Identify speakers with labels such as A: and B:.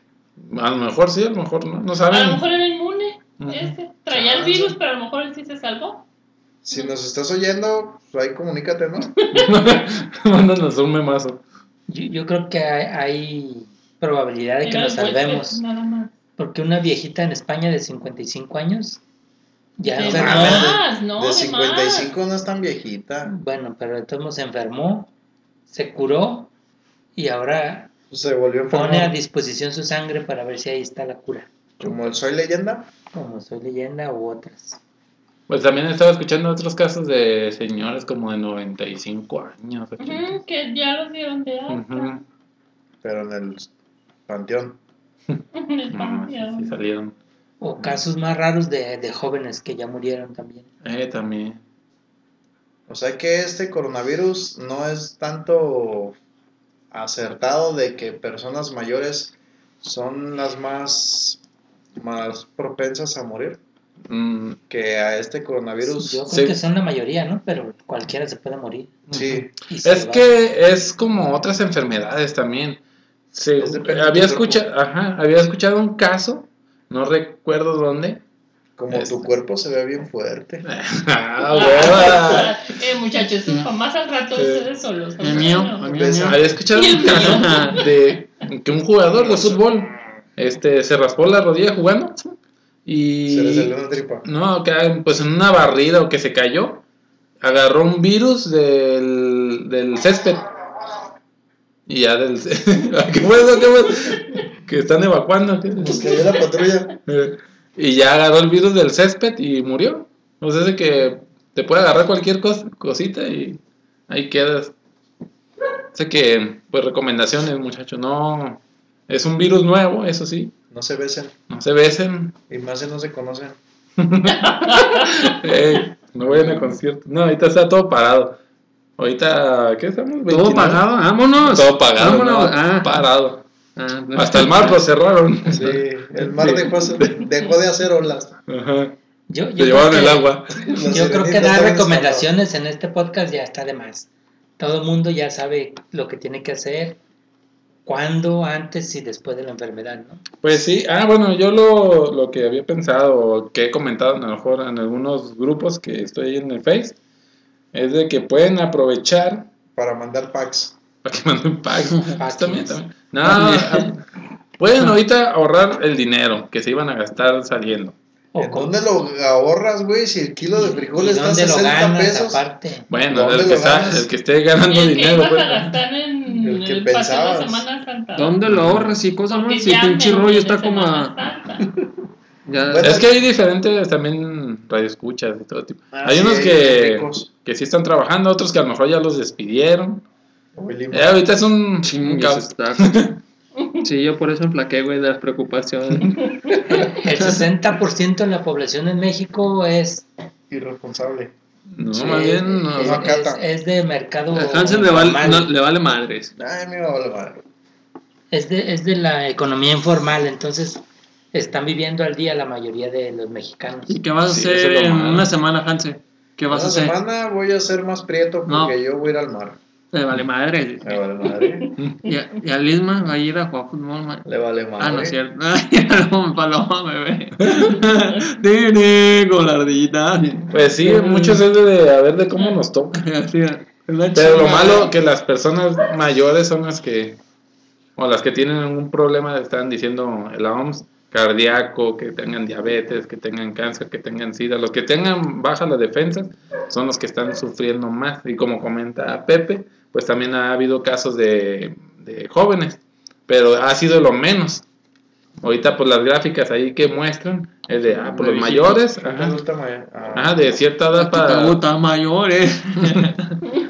A: ¿no?
B: A lo mejor sí, a lo mejor no. No
C: A lo
B: saben.
C: mejor era inmune.
B: Ujú.
C: Este, traía el
A: Chance.
C: virus, pero a lo mejor él sí se salvó.
A: Si nos estás oyendo, pues ahí comunícate, ¿no?
B: Mándanos un memazo.
D: Yo, yo creo que hay, hay probabilidad de que
C: Era
D: nos
C: el huésped,
D: salvemos.
C: Nada más.
D: Porque una viejita en España de 55 años ya
C: De
D: enfermó.
C: más, no,
A: de
C: de
A: 55 no es tan viejita.
D: Bueno, pero de todos modos se enfermó, se curó y ahora
A: Pues Se volvió
D: pone a
A: enfermo.
D: disposición su sangre para ver si ahí está la cura,
A: Como el soy leyenda.
D: como soy leyenda u otras.
B: Pues también estaba escuchando otros casos de señores como de 95 años.
C: más.
B: 80.
C: Ujú, que ya los dieron de alta.
B: Ujú.
A: pero en el panteón.
C: El
B: No,
C: panteón.
B: sí, sí salieron.
D: O casos más raros de, de jóvenes que ya murieron también.
B: Eh, también.
A: O sea que este coronavirus no es tanto acertado de que personas mayores son las más, más propensas a morir
B: Mm,
A: que a este coronavirus.
D: Yo creo
B: Sí.
D: que son la mayoría, ¿no? Pero cualquiera se puede morir.
A: Sí,
D: y
B: Es
D: salvar.
B: que es como otras enfermedades también. Se-
A: Es depende de tu
B: había,
A: cuerpo.
B: escuchado, ajá, había escuchado un caso, no recuerdo dónde.
A: como
B: Es-
A: tu cuerpo se ve bien fuerte.
B: Ah, hueva.
C: Ah, eh, muchachos, eso es pa' más al rato
B: Sí.
C: ustedes solos.
E: El mío,
C: No.
E: el mío, el mío.
B: Había escuchado un caso de que un jugador de fútbol este, se raspó la rodilla jugando y...
A: Se le salió una tripa.
B: No, que, pues en una barrida o que se cayó, agarró un virus del, del césped. Y ya del... ¿Qué fue eso? ¿Qué fue eso? Que están evacuando. ¿qué?
A: Pues cayó la patrulla.
B: Eh, Y ya agarró el virus del césped y murió. O sea, es de que te puede agarrar cualquier cos- cosita y ahí quedas. O sea que, pues recomendaciones, muchachos. No, es un virus nuevo, eso sí.
A: No se besen
B: No se besen.
A: y más si no se conocen.
B: Ey, no vayan a conciertos. No, ahorita está todo parado. Ahorita, ¿qué estamos?
E: Todo
B: 29.
E: pagado, Ah, vámonos.
B: Todo pagado.
E: Vámonos.
B: no,
E: Ah,
B: Parado.
E: ah,
B: Hasta el mar lo cerraron.
A: Sí, el mar dejó, dejó de hacer olas.
B: Ajá.
D: Yo,
B: Te
D: yo
B: llevaron
D: creo
B: el
D: que-
B: agua.
D: Yo creo que dar recomendaciones en este podcast ya está de más. Todo el mundo ya sabe lo que tiene que hacer, cuándo, antes y después de la enfermedad, ¿no?
B: Pues sí, ah, bueno, yo lo, lo que había pensado, o que he comentado a lo mejor en algunos grupos que estoy en el Face, es de que pueden aprovechar
A: Para mandar packs.
B: para que manden packs.
D: Packs.
B: Pues También, también. No, ah, pueden ahorita ahorrar el dinero que se iban a gastar saliendo.
D: O
A: ¿En
D: con-
A: dónde lo ahorras, güey? Si el kilo de frijoles
D: ¿Y
A: está a
D: dónde lo
A: 60
D: ganas
A: pesos.
D: aparte?
B: Bueno,
A: ¿Dónde
B: el
A: lo
B: que, está,
A: ganas?
B: el que esté ganando
C: el que
B: dinero.
C: ibas
B: pues.
C: a gastar en
A: El
C: el,
A: que
C: paseo de
A: pensabas.
C: Semana Santa.
E: ¿Dónde lo ahorras y cosas, no?
C: Porque
E: Si
C: ya
E: pinche
C: me
E: rollo
C: voy
E: está
C: de
E: como
C: Semana
E: a.
C: Santa.
E: ya-
A: Bueno,
B: Es que hay diferentes también radioescuchas y todo tipo.
A: Ah,
B: hay
A: sí,
B: unos
A: hay
B: que,
A: ricos.
B: que sí están trabajando, otros que a lo mejor ya los despidieron.
A: Uy, lima.
B: Eh, ahorita es un, un
E: Chingues,
B: caos.
E: está. Sí, yo por eso enflaqué, güey, de las preocupaciones.
D: El 60% de la población en México es,
A: Irresponsable.
B: No,
D: sí,
B: más bien. no,
D: es,
A: no acata.
D: es- es de mercado.
E: A Hansen le vale,
D: informal.
E: no, le vale madres.
A: Ay, me va a valer.
D: es, de, es de la economía informal, entonces están viviendo al día la mayoría de los mexicanos.
E: ¿Y qué vas
B: Sí,
E: a
B: eso
E: hacer
B: es lo
E: en
B: malo.
E: una semana, Hansen? ¿Qué vas a
A: Esta
E: hacer?
A: semana voy a ser más prieto
E: No.
A: porque yo voy a ir al mar.
E: Le vale madres.
A: Le vale madre.
E: Y a, y a Lisma va a ir a jugar fútbol, man.
A: Le vale madre.
E: Ah,
B: ¿Eh?
E: no es cierto. Ay, no, paloma, bebé. Tiene con la ardillita.
B: Pues sí, muchos es de, de- a ver de cómo nos toca.
E: Así es. Una
B: Pero lo
E: chinga,
B: malo
E: güey.
B: que las personas mayores son las que, o las que tienen algún problema, están diciendo la OMS, cardíaco, que tengan diabetes, que tengan cáncer, que tengan sida. Los que tengan bajas las defensas son los que están sufriendo más. Y como comenta Pepe, pues también ha habido casos de, de jóvenes, pero ha sido lo menos. Ahorita por las gráficas ahí que muestran, es de, ah, por los
E: Viejitos.
B: mayores,
A: ¿No te
B: ajá,
A: gusta ma- ah,
B: ajá, de cierta edad
E: Te
B: para...
E: gusta mayor, eh.